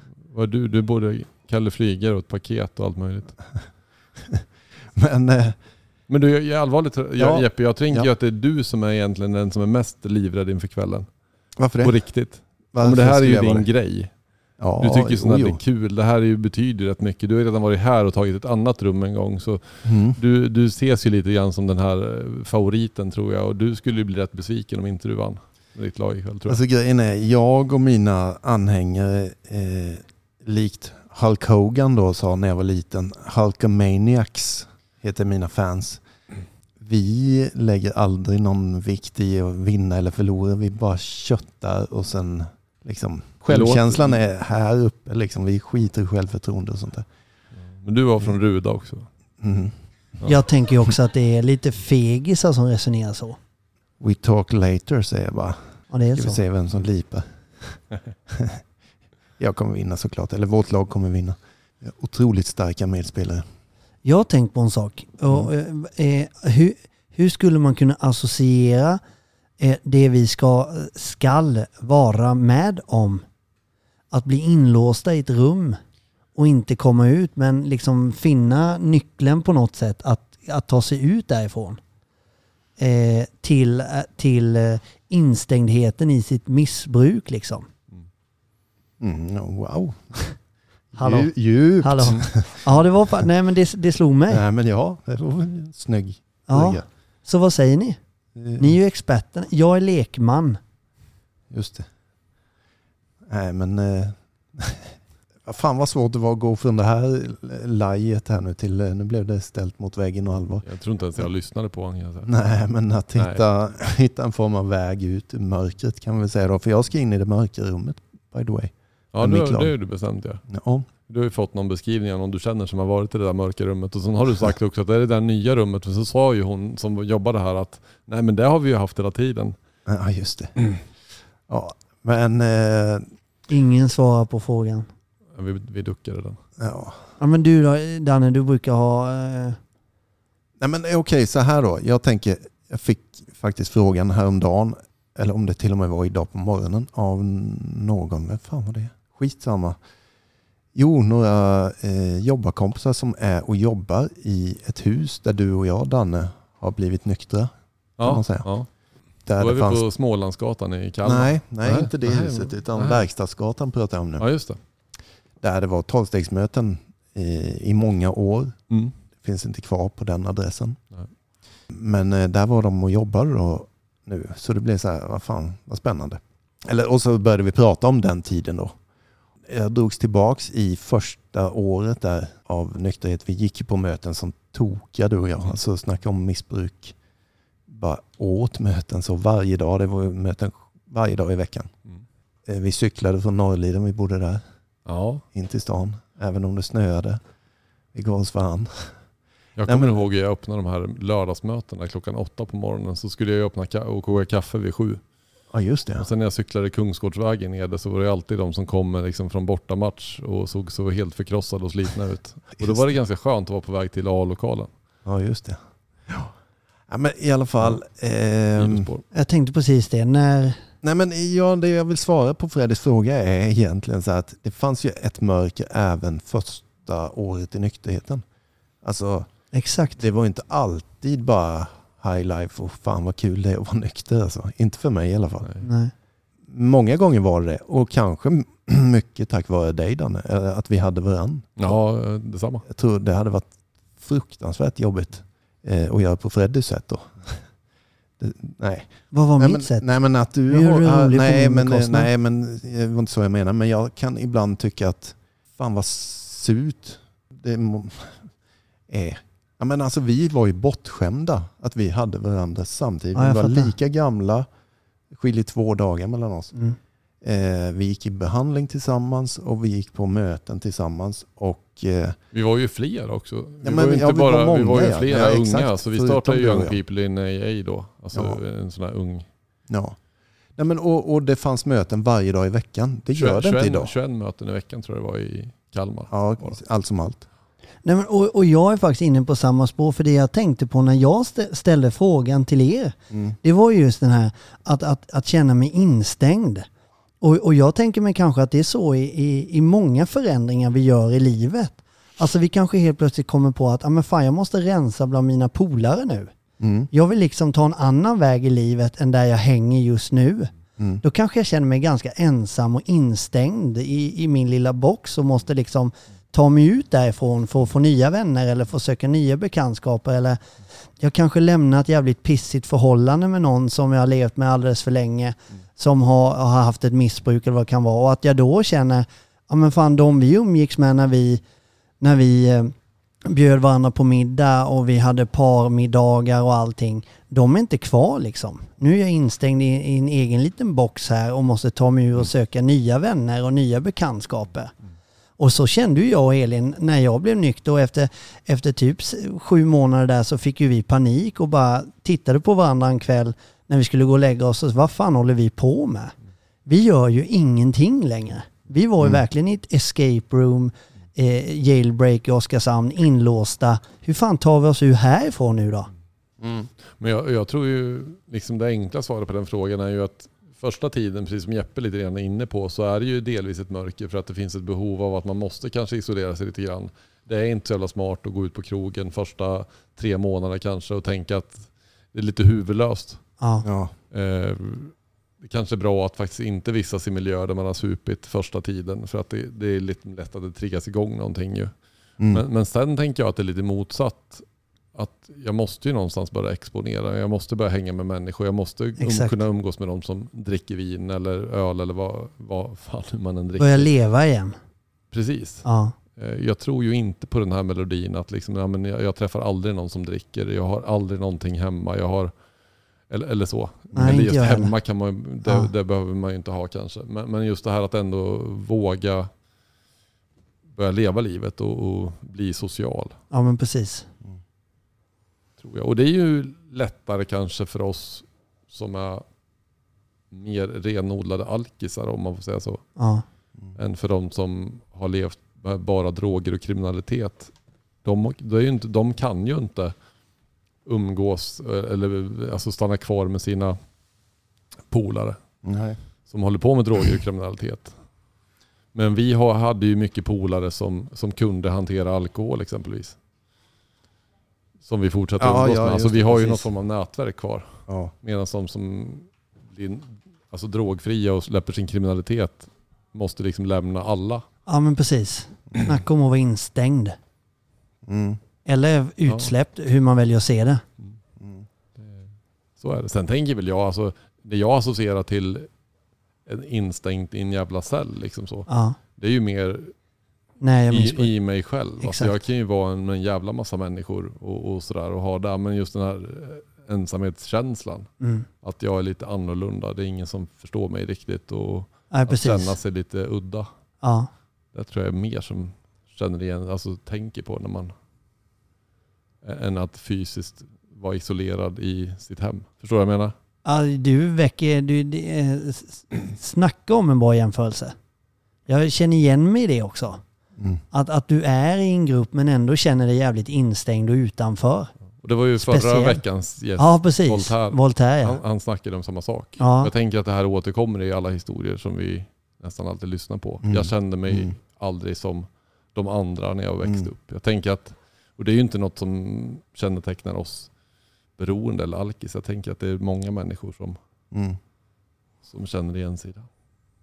Vad du, du både Kalle Flygare och ett paket och allt möjligt. Men eh, Men du, jag är allvarligt Ja. Jeppe, jag tänker Ja. att det är du som är egentligen den som är mest livrädd inför kvällen. varför det? På riktigt. Varför Men det här är ju din det? grej. Ja, Du tycker sånt här är kul. Det här är ju, betyder rätt mycket. Du har redan varit här och tagit ett annat rum en gång. Så Mm. du, du ses ju lite grann som den här eh, favoriten tror jag. Och du skulle ju bli rätt besviken om inte du vann ditt lag ikväll tror jag. Alltså grejen är, jag och mina anhängare, eh, likt Hulk Hogan då sa när jag var liten, Hulkamaniacs heter mina fans. Vi lägger aldrig någon vikt i att vinna eller förlora. Vi bara köttar och sen liksom självkänslan är här uppe. Liksom. Vi skiter i självförtroende och sånt där. Men du var från Ruda också. Mm. Ja. jag tänker också att det är lite fegisar som resonerar så. We talk later säger jag bara. Ja det är Ska vi så. se vem som lipar. jag kommer vinna såklart. Eller vårt lag kommer vinna. Vi Otroligt starka medspelare. Jag har tänkt på en sak. Och, eh, eh, hur, hur skulle man kunna associera eh, det vi ska, skall vara med om? Att bli inlåsta i ett rum och inte komma ut men liksom finna nyckeln på något sätt att, att ta sig ut därifrån. Eh, till eh, till eh, instängdheten i sitt missbruk liksom. Mm, wow. Hallå? Dju- Djupt. Hallå? Ja det var nej men det, det slog mig. Nej men ja, det var en snygg Ja, så vad säger ni? Eh, Ni är ju experten. Jag är lekman. Just det. Nej men... Eh, fan vad svårt det var att gå från det här lajet här nu till... eh, Nu blev det ställt mot väggen och allvar. Jag tror inte ens jag lyssnade på honom. Nej men att Nej. hitta, hitta en form av väg ut ur mörkret kan vi väl säga då. För jag ska in i det mörka rummet by the way. Ja, lag. det är du bestämt ja. Ja, Du har ju fått någon beskrivning av någon du känner som har varit i det där mörka rummet. Och sen har du sagt också att det är det där nya rummet. För så sa ju hon som jobbade här att nej men det har vi ju haft hela tiden. ja just det. Ja, men... Eh, Ingen svarar på frågan. Vi, vi duckade den. ja. Ja men du då, Danne, du brukar ha... Eh, Nej men eh, okej, så här då. Jag tänker, jag fick faktiskt frågan häromdagen, eller om det till och med var idag på morgonen, av någon. Vem fan var det? Skitsamma. Jo, några eh, jobbarkompisar som är och jobbar i ett hus där du och jag, Danne, har blivit nyktra. Ja, man säga. ja. Där Då är det vi fanns... på Smålandsgatan i Kalmar. Nej, nej, Nej, inte det nej, huset, utan nej. Verkstadsgatan pratar jag om nu. Ja just det. Där det var tolvstegsmöten i, i många år. Mm. finns inte kvar på den adressen. Nej. Men eh, där var de och jobbade då nu. Så det blev så här, vad fan, vad spännande. Eller, och så började vi prata om den tiden då. Jag drogs tillbaks i första året där av nykterhet. Vi gick på möten som tokiga du och jag. Alltså snacka om missbruk. Bara åt möten så varje dag. Det var möten varje dag i veckan. Mm. Eh, Vi cyklade från Norrliden, vi bodde där, Ja, in till stan. Även om det snöade. Vi gav oss varann. jag Nej, kommer men- ihåg att jag öppnade de här lördagsmötena klockan åtta på morgonen. Så skulle jag öppna och koka kaffe vid sju. Ja just det. Och sen när jag cyklade Kungsgårdsvägen ner så var det alltid de som kom liksom från bortamatch och såg så helt förkrossade och slitna ut. Och då var det ganska skönt att vara på väg till A-lokalen. Ja, just det. Ja. ja men i alla fall. Minusspår. jag tänkte precis det. När... nej, men ja, det jag vill svara på Freddys fråga är egentligen så att det fanns ju ett mörker även första året i nykterheten. Alltså, Exakt. det var inte alltid bara high life och fan vad kul det är att vara nykter. Alltså. Inte för mig i alla fall. Nej. Många gånger var det och kanske mycket tack vare dig Danne, att vi hade varann. Ja, detsamma. Jag tror det hade varit fruktansvärt jobbigt eh, att göra på Freddys sätt då. Det, nej. Vad var nej, mitt men, sätt? Nej men att du har... du ah, nej, men, nej men det var inte så jag menar. Men jag kan ibland tycka att fan vad surt det är. Ja, men alltså, vi var ju bortskämda att vi hade varandra samtidigt. Ja, vi var fattar. lika gamla, skiljer två dagar mellan oss. Mm. Eh, vi gick i behandling tillsammans och vi gick på möten tillsammans. Och, eh, Vi var ju fler också. Vi men var ju vi- inte ja, vi var bara, vi var många, ju ja. flera Ja, unga. exakt. Så vi Förutom startade Young jag. People in AA då. Alltså Ja. en sån här ung. ja. Nej, men, och, och det fanns möten varje dag i veckan. Det gör det inte 21, idag. 21 möten i veckan tror jag det var i Kalmar. Ja, allt som allt. Nej, men, och, och jag är faktiskt inne på samma spår för det jag tänkte på när jag stä- ställde frågan till er. Mm. Det var ju just den här att, att, att känna mig instängd. Och, och jag tänker mig kanske att det är så i, i, i många förändringar vi gör i livet. Alltså vi kanske helt plötsligt kommer på att ah, men fan, jag måste rensa bland mina polare nu. Mm. Jag vill liksom ta en annan väg i livet än där jag hänger just nu. Mm. Då kanske jag känner mig ganska ensam och instängd i, i min lilla box och måste liksom ta mig ut därifrån för att få nya vänner eller få söka nya bekantskaper. Eller jag kanske lämnar ett jävligt pissigt förhållande med någon som jag har levt med alldeles för länge. Som har, har haft ett missbruk eller vad det kan vara. Och att jag då känner, ja men fan de vi umgicks med när vi, när vi eh, bjöd varandra på middag och vi hade parmiddagar och allting. De är inte kvar liksom. Nu är jag instängd i, i en egen liten box här och måste ta mig ur och söka nya vänner och nya bekantskaper. Och så kände ju jag och Elin när jag blev nykter och efter, efter typ sju månader där så fick ju vi panik och bara tittade på varandra en kväll när vi skulle gå och lägga oss och så, vad fan håller vi på med? Vi gör ju ingenting längre. Vi var ju verkligen i ett escape room, eh, jailbreak i Oskarshamn, inlåsta. Hur fan tar vi oss ur härifrån nu då? Men jag, jag tror ju liksom det enkla svaret på den frågan är ju att första tiden, precis som Jeppe lite grann är inne på, så är det ju delvis ett mörker för att det finns ett behov av att man måste kanske isolera sig lite grann. Det är inte så jävla smart att gå ut på krogen första tre månaderna kanske och tänka att det är lite huvudlöst. Ja, Ja. Eh, det kanske är bra att faktiskt inte vistas i miljöer där man har supit första tiden för att det, det är lite lätt att det triggas igång någonting ju. Mm. Men, men sen tänker jag att det är lite motsatt. Att jag måste ju någonstans börja exponera. Jag måste börja hänga med människor. Jag måste um, kunna umgås med de som dricker vin eller öl eller vad, vad fan man än dricker. börja leva igen. Precis. Ja, Eh, Jag tror ju inte på den här melodin att liksom, ja, men jag, jag träffar aldrig någon som dricker. Jag har aldrig någonting hemma. Jag har, eller, eller så. Nej, eller just heller. hemma kan man, det, Ja. det behöver man ju inte ha kanske. Men, men just det här att ändå våga börja leva livet och, och bli social. ja men precis. Tror jag. Och det är ju lättare kanske för oss som är mer renodlade alkisar om man får säga så. Ja, Än för de som har levt med bara droger och kriminalitet. De, ju inte, de kan ju inte umgås eh, eller alltså stanna kvar med sina polare Nej. som håller på med droger och kriminalitet. Men vi har, hade ju mycket polare som, som kunde hantera alkohol exempelvis. Som vi fortsätter Ja, umgås ja, med. Alltså vi det, har ju precis. någon form av nätverk kvar. Ja. Medan de som blir alltså, drogfria och släpper sin kriminalitet måste liksom lämna alla. ja men precis. Snacka om att vara instängd. Mm. Eller utsläppt, hur man väljer att se det. Mm. Så är det. Sen tänker väl jag, alltså, det jag associerar till en instängt i en jävla cell, liksom så. Ja, det är ju mer nej jag i, i mig själv. Alltså jag kan ju vara en, med en jävla massa människor och, och sådär och ha det. Men just den här eh, ensamhetskänslan. Mm. Att jag är lite annorlunda. Det är ingen som förstår mig riktigt. Och Nej, att precis. känna sig lite udda. Ja. Det tror jag är mer som känner igen, alltså tänker på när man än att fysiskt vara isolerad i sitt hem. Förstår du vad jag menar? Ja, du väcker... Du, det, snacka om en bra jämförelse. Jag känner igen mig i det också. Mm. Att, att du är i en grupp men ändå känner dig jävligt instängd och utanför. Och det var ju förra Speciell. veckans gäst. Ja, precis. Voltaire. Voltaire ja. Han, han snackade om samma sak. Ja. Jag tänker att det här återkommer i alla historier som vi nästan alltid lyssnar på. Mm. Jag kände mig Mm. aldrig som de andra när jag växte Mm. upp. Jag tänker att, och det är ju inte något som kännetecknar oss beroende eller alkis. Jag tänker att det är många människor som, Mm. som känner igen sig där.